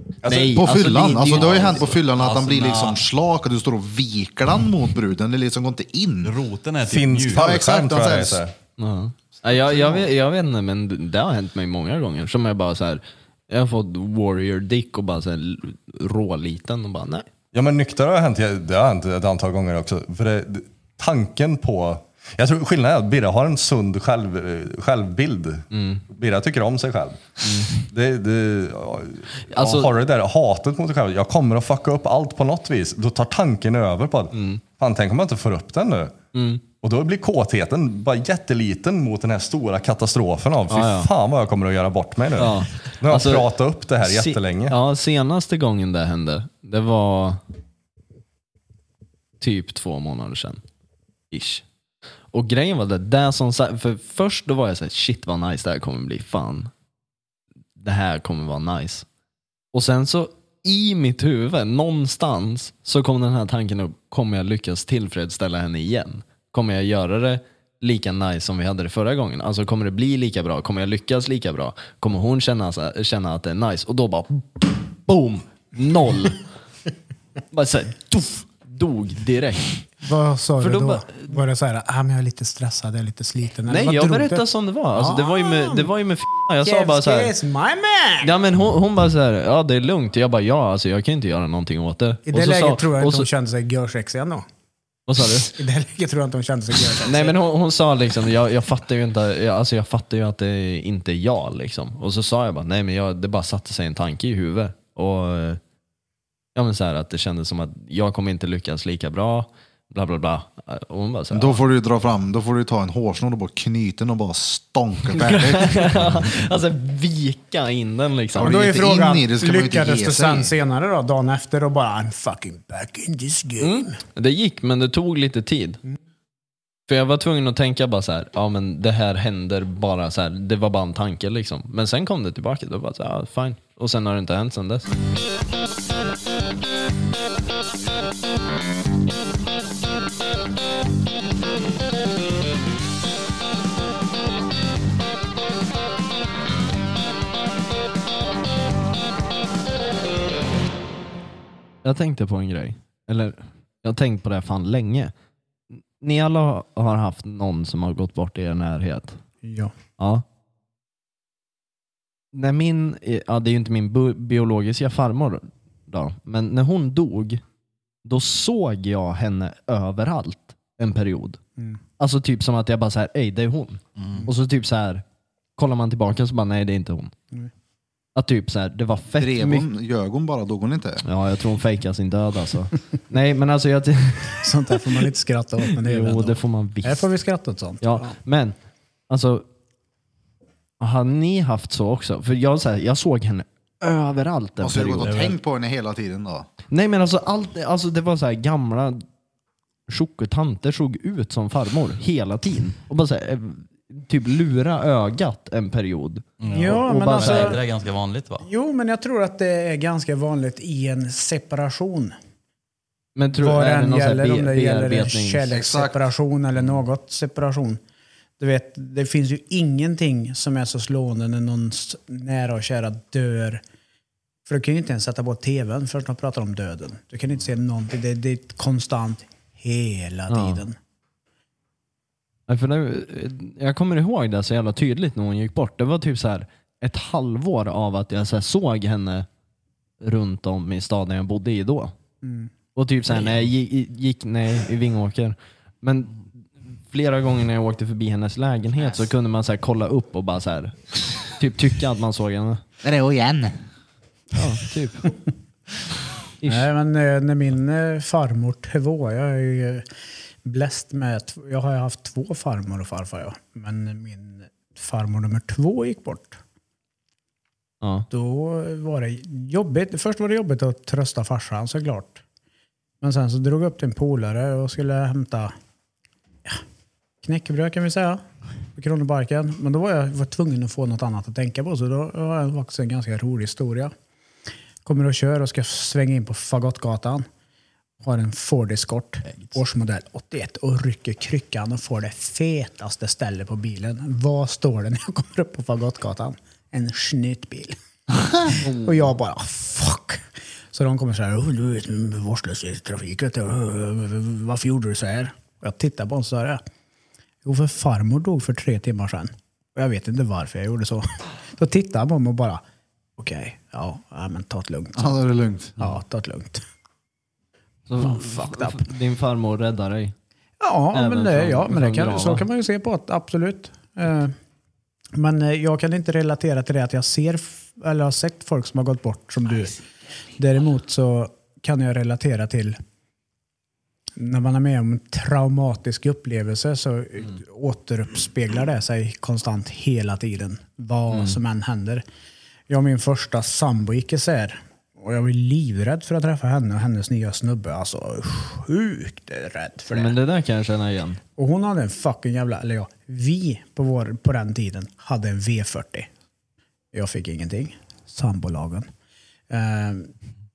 Alltså, Nej, På alltså, fyllan? det- Alltså, det- det, har ju hänt på fyllan att Alltså, han blir när- liksom slak och du står och viker den mot bruden. Det liksom går inte in. Roten är typ Finsk mjuk. Ja, exakt. fallskärm tror jag det Alltså, heter. Ja. Nej, Jag, jag, vet, jag vet inte men det har hänt mig många gånger. Som jag bara så här, jag har fått warrior dick och bara så här råliten och bara nej. Ja men nykter har hänt, det har hänt ett antal gånger också. För det, tanken på... Jag tror skillnaden är att Birra har en sund själv, eh, självbild. Mm. Birra tycker om sig själv. Det, det, ja, Alltså- har det där hatet mot sig själv. Jag kommer att fucka upp allt på något vis. Då tar tanken över på att, Mm. fan tänk om jag inte får upp den nu. Och då blir kåtheten bara jätteliten mot den här stora katastrofen av, fy fan vad jag kommer att göra bort mig nu. Ja. Nu har Alltså, jag pratat upp det här jättelänge. Se, ja, senaste gången det hände, det var typ två månader sedan. Ish. Och grejen var det, där som sa- för först då var jag såhär, shit vad nice det här kommer bli, fan. Det här kommer vara nice. Och sen så i mitt huvud, någonstans, så kom den här tanken upp, kommer jag lyckas tillfredsställa henne igen? Kommer jag göra det lika nice som vi hade det förra gången? Alltså kommer det bli lika bra? Kommer jag lyckas lika bra? Kommer hon känna, så här- känna att det är nice? Och då bara boom, noll. bara så här, tuff, dog direkt. Vad sa För du då då? bara- Var det så här, ah, men jag är lite stressad, jag är lite sliten. eller Nej, vad jag drog berättade det? som det var. Alltså, det var ju med, det var ju med f- Jag sa Yes, bara så här, yes, my man! Ja men hon, hon bara såhär, ja det är lugnt. Jag bara ja, alltså jag kan inte göra någonting åt det. I Och det så sa- läget tror jag och inte så, hon kände sig görsexig ändå. Vad sa du? I det läget tror jag inte hon kände sig görsexig. Nej men hon, hon sa liksom, jag, jag fattar ju inte, jag, alltså jag fattar ju att det inte är jag liksom. Och så sa jag bara, nej men jag, det bara satte sig en tanke i huvudet. Och eh, ja men så här att det kändes som att jag kommer inte lyckas lika bra, bla bla bla. Och hon bara så här, Då får du ju dra fram, då får du ju ta en hårsnodd och bara knyta den och bara stånka färdigt. alltså vika in den liksom. Men då är Gett in frågan, i det ska man ju inte lyckades ge det sen sig. senare då, dagen efter Mm. och bara I'm fucking back in this game. Mm. Det gick, men det tog lite tid. För jag var tvungen att tänka bara så här, ja men det här händer bara så här, det var bara en tanke liksom. Men sen kom det tillbaka, då bara så här, ja, fine. Och sen har det inte hänt sen dess. Jag tänkte på en grej. Eller, jag har tänkt på det här fan länge. Ni alla har haft någon som har gått bort i er närhet? Ja. Ja. När min, ja det är ju inte min bu- biologiska farmor då, men när hon dog, då såg jag henne överallt en period. Alltså typ som att jag bara såhär, ej det är hon. Mm. Och så typ så här kollar man tillbaka så bara, nej det är inte hon. Att typ så här, det var fett Drev mycket. hon? Ljög hon bara? Dog hon inte? Ja, jag tror hon fejkar sin död alltså. nej men alltså, jag, Sånt där får man inte skratta åt. Men det är väl jo ändå- det får man visst. Här får vi skratta åt sånt. Ja, men alltså. Har ni haft så också? För jag, så här, jag såg henne överallt en Måste ju ha period. gått och tänkt på henne hela tiden då. Nej men alltså, allt, alltså det var så här gamla tjocktanter såg ut som farmor hela tiden. Och bara så här, eh, typ lura ögat en period. Ja, Och men bara Alltså, det alltså, så där är ganska vanligt va? jo, men jag tror att det är ganska vanligt i en separation. Men tror Vad är det den någon så här gäller, om be- det gäller en bearbetnings- Mm. kärleksseparation eller något separation. Du vet, det finns ju ingenting som är så slående när någons nära och kära dör. För du kan ju inte ens sätta på tvn förrän de pratar om döden. Du kan inte se någonting. Det, det är konstant hela Ja. tiden. Nej, för det, jag kommer ihåg det så jävla tydligt när hon gick bort. Det var typ så här ett halvår av att jag så här såg henne runt om i staden jag bodde i då. Och typ så här, när jag gick, gick nej, i Vingåker. Men flera gånger när jag åkte förbi hennes lägenhet så kunde man så här kolla upp och bara så här, typ tycka att man såg henne. Där är hon igen. Ja, typ. Ish. Nej, men eh, när min eh, farmor två, jag är ju eh, bläst med, tv- jag har ju haft två farmor och farfar ja. Men min farmor nummer två gick bort. Ja. Då var det jobbigt. Först var det jobbigt att trösta farsan såklart. Men sen så drog jag upp till en polare och skulle hämta ja, knäckebröd kan vi säga. På Kronoparken. Men då var jag var tvungen att få något annat att tänka på. Så då har jag faktiskt en ganska rolig historia. Kommer och kör och ska svänga in på Fagottgatan. Har en Ford Escort, årsmodell 81 och rycker kryckan och får det fetaste stället på bilen. Vad står det när jag kommer upp på Fagottgatan? En snytbil. Och jag bara fuck. Så de kommer så här, "Oh, du är vårdslös i trafiken. Varför gjorde du så här? Och jag tittar på honom och så här, jo för farmor dog för tre timmar sedan. Och jag vet inte varför jag gjorde så. Då tittar han på mig och bara, okej, ja, ja, men ta det lugnt. Ja, då är det lugnt. Ja, ta det lugnt. Så, fucked up. Din farmor räddar dig. Ja, Även men, det, från- ja, men det från grava. kan, så kan man ju se på det, absolut. Eh, Men eh, jag kan inte relatera till det att jag ser f- eller har sett folk som har gått bort som du. Däremot så kan jag relatera till när man är med om en traumatisk upplevelse så Mm. eh, återuppspeglar det sig konstant hela tiden. Vad Mm. som än händer. Jag och min första sambo gick isär. Och jag var livrädd för att träffa henne och hennes nya snubbe. Alltså sjukt rädd för det. Men det där kan jag känna igen. Och hon hade en fucking jävla, eller ja, vi på, vår, på den tiden hade en V40. Jag fick ingenting. Sambolagen. Ehm,